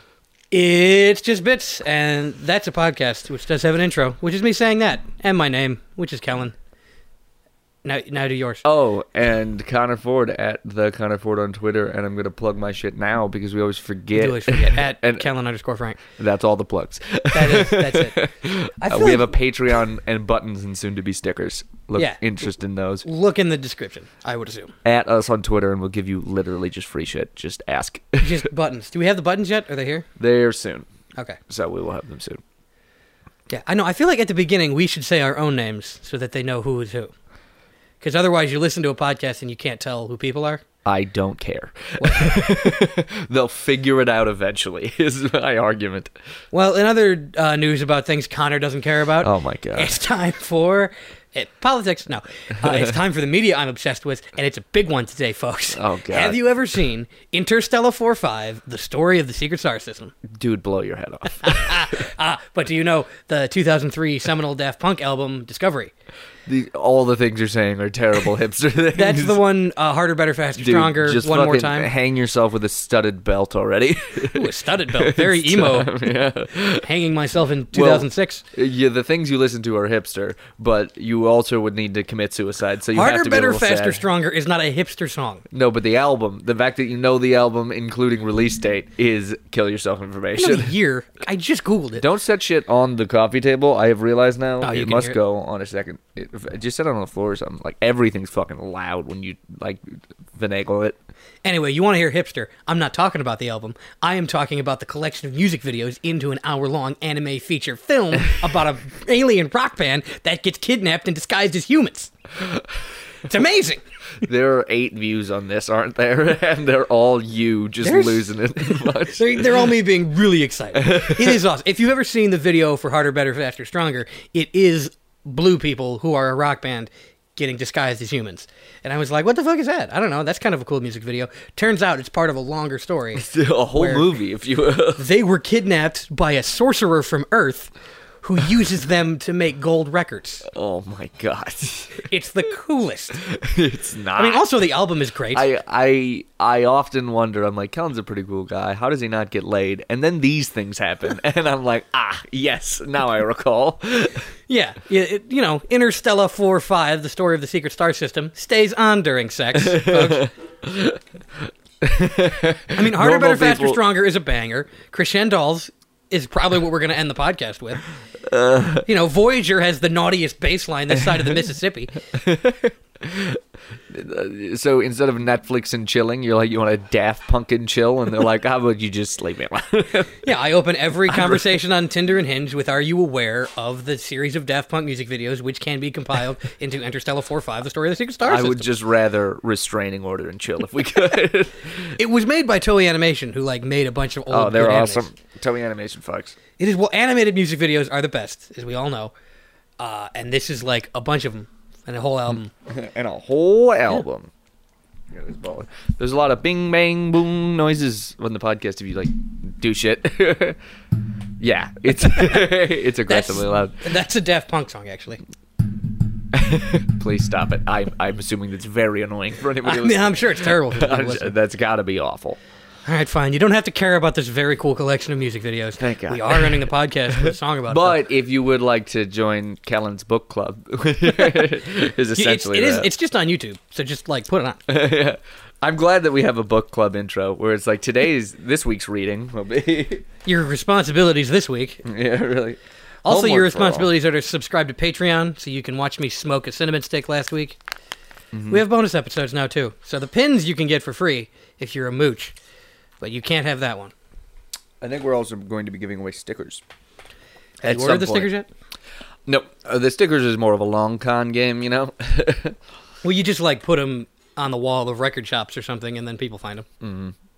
It's just bits, and that's a podcast which does have an intro, which is me saying that, and my name, which is Kellen. Now, now do yours. Oh, and Connor Ford at the Connor Ford on Twitter, and I'm gonna plug my shit now because we always forget. Do always forget at and- Kellen underscore Frank. That's all the plugs. That is that's it. I Uh, feel we have a like- Patreon and buttons and soon to be stickers. Look, Yeah. interest in those. look in the description. I would assume At us on Twitter, and we'll give you literally just free shit. Just ask. just buttons. Do we have the buttons yet? Are they here? They're soon, Okay. so we will have them soon. Yeah, I know. I feel like at the beginning we should say our own names so that they know who is who. Because otherwise, you listen to a podcast and you can't tell who people are. I don't care. They'll figure it out eventually. Is my argument. Well, in other uh, news about things Connor doesn't care about, Oh my god. it's time for eh, politics. No, uh, it's time for the media I'm obsessed with, and it's a big one today, folks. Oh, God. Have you ever seen Interstellar 4 5, the story of the secret star system? Dude, blow your head off. Ah, but do you know the 2003 seminal Daft Punk album, Discovery? the, all the things you're saying are terrible hipster things. That's the one, uh, Harder, Better, Faster, Dude, Stronger, just one more fucking time. Hang yourself with a studded belt already. Ooh, a studded belt. Very emo. Hanging myself in 2006. yeah, the things you listen to are hipster, but you also would need to commit suicide. So you have Harder, to be a Better, little Faster, sad. Stronger is not a hipster song. No, but the album, the fact that you know the album, including release date, is kill yourself I know information. the year. I just Googled it. Don't set shit on the coffee table. I have realized now Oh, you it can hear must it. go on a second. It, if- just set it on the floor or something. Like everything's fucking loud when you like finagle it. Anyway, you want to hear hipster. I'm not talking about the album. I am talking about the collection of music videos into an hour long anime feature film about an alien rock band that gets kidnapped and disguised as humans. It's amazing. There are eight views on this, aren't there? And they're all you just There's- losing it. much. They're, they're all me being really excited. It is awesome. If you've ever seen the video for Harder, Better, Faster, Stronger, it is blue people who are a rock band getting disguised as humans. And I was like, what the fuck is that? I don't know. That's kind of a cool music video. Turns out it's part of a longer story. a whole movie, if you will. they were kidnapped by a sorcerer from Earth who uses them to make gold records. Oh my god, It's the coolest. it's not. I mean, also, the album is great. I I I often wonder. I'm like, Kellen's a pretty cool guy. How does he not get laid? And then these things happen, and I'm like, ah, yes, now I recall. yeah. yeah it, you know, Interstellar 4 5, the story of the secret star system, stays on during sex, folks. I mean, Harder, Normal Better, Faster, people- Stronger is a banger. Crescendos is probably what we're going to end the podcast with. Uh. you know, Voyager has the naughtiest bass line this side of the Mississippi. so instead of Netflix and chilling, you're like, you want a Daft Punk and chill, and they're like, how about you just leave me alone? Yeah, I open every conversation on Tinder and Hinge with "Are you aware of the series of Daft Punk music videos, which can be compiled into Interstellar 4-5, the story of the secret star I system?" would just rather restraining order and chill if we could. It was made by Toei Animation, who like made a bunch of old. oh, good they're animes. awesome. Toei Animation fucks. It is well, animated music videos are the best, as we all know, uh, and this is like a bunch of them and a whole album. and a whole album. Yeah, it was baller. There's a lot of bing bang boom noises on the podcast if you like do shit. yeah, it's it's That's aggressively loud. That's a Daft Punk song, actually. Please stop it. I'm I'm assuming that's very annoying for anybody. I mean, I'm sure it's terrible. For people to listening. listen. that's got to be awful. all right, fine. You don't have to care about this very cool collection of music videos. Thank God. We are running the podcast with a song about. it, though. But if you would like to join Kellen's book club, is Y- it's, essentially it is. that. It's just on YouTube, so just like put it on. I'm glad that we have a book club intro where it's like today's this week's reading will be your responsibilities this week. yeah really. Also, your Homework for all. responsibilities are to subscribe to Patreon so you can watch me smoke a cinnamon stick last week. Mm-hmm. We have bonus episodes now, too. So the pins you can get for free if you're a mooch, but you can't have that one. I think we're also going to be giving away stickers. Have At you ordered some the stickers point. yet? No, uh, the stickers is more of a long con game, you know. Well, you just like put them on the wall of record shops or something, and then people find them.